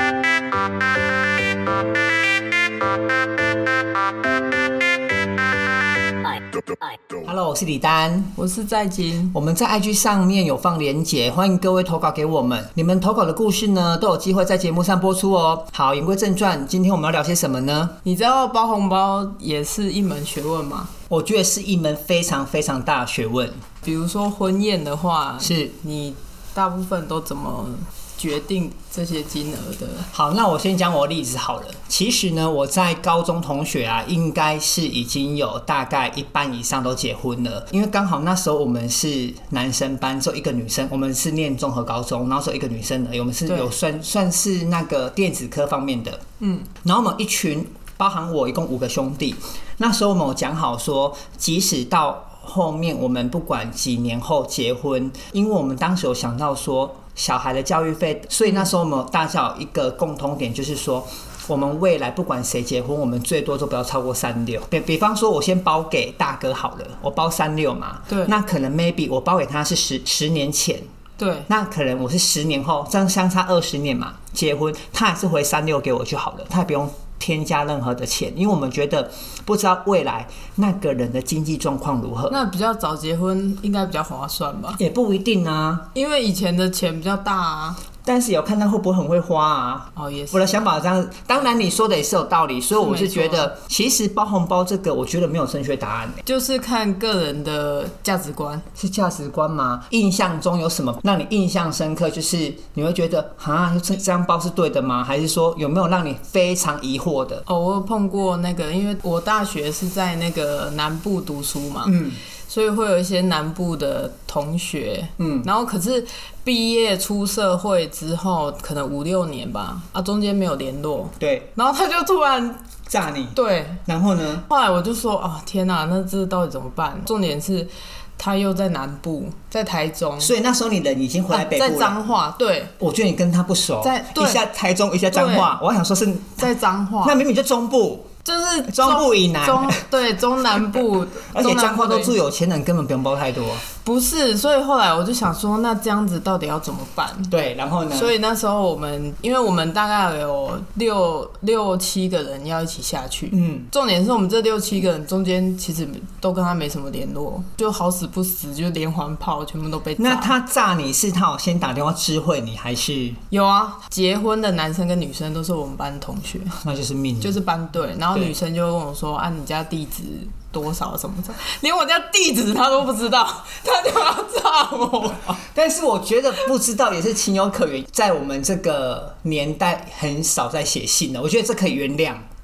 Hello，我是李丹。 我是在金，我们在 IG 上面有放连结，欢迎各位投稿给我们。你们投稿的故事呢，都有机会在节目上播出哦。好，言归正传，今天我们要聊些什么呢？你知道包红包也是一门学问吗？我觉得是一门非常非常大的学问，比如说婚宴的话，是。你大部分都怎么决定这些金额的？好，那我先讲我的例子好了。其实呢，我在高中同学啊，应该是已经有大概一半以上都结婚了，因为刚好那时候我们是男生班，只有一个女生，我们是念综合高中，然后只有一个女生而已，我们是对有算算是那个电子科方面的，嗯，然后我们一群，包含我，一共五个兄弟。那时候我们有讲好说，即使到后面我们不管几年后结婚，因为我们当时有想到说小孩的教育费，所以那时候我们大家有一个共通点，就是说。我们未来不管谁结婚，我们最多都不要超过三六。比比方说，我先包给大哥好了，我包三六嘛。对那可能 maybe 我包给他是十十年前，对，那可能我是十年后，这样相差二十年嘛，结婚他还是回三六给我就好了，他也不用添加任何的钱，因为我们觉得不知道未来那个人的经济状况如何，那比较早结婚应该比较划算吧？也不一定啊。因为以前的钱比较大啊。但是有看他会不会很会花啊？哦，也是。我的想法是这样，当然你说的也是有道理，所以我是是没错觉得，其实包红包这个，我觉得没有正确答案呢、就是看个人的价值观。是价值观吗？印象中有什么让你印象深刻？就是你会觉得啊，这这样包是对的吗？还是说有没有让你非常疑惑的？哦，我有碰过那个，因为我大学是在那个南部读书嘛，嗯，所以会有一些南部的同学，嗯，然后可是毕业出社会之后，可能五六年吧，啊，中间没有联络，对，然后他就突然炸你。对，然后呢？后来我就说，哦，天哪、那这到底怎么办？重点是他又在南部，在台中，所以那时候你人已经回来啊北在部了。彰化， 对，我觉得你跟他不熟，在对一下台中，一下彰化，我还想说是在彰化那，明明就中部，就是中部以南，中对中南部 而且中南彰化部的都住有钱人，根本不用包太多。不是，所以后来我就想说，那这样子到底要怎么办？对，然后呢？所以那时候我们，因为我们大概有六六七个人要一起下去，嗯，重点是我们这六七个人中间其实都跟他没什么联络，就好死不死就连环炮全部都被炸那他炸你是他有先打电话知会你，还是有啊，结婚的男生跟女生都是我们班同学，那就是命？就是班队，然后对女生就问我说啊，你家地址多少什么的，连我家地址他都不知道，他就要炸我。但是我觉得不知道也是情有可原，在我们这个年代很少在写信的，我觉得这可以原谅。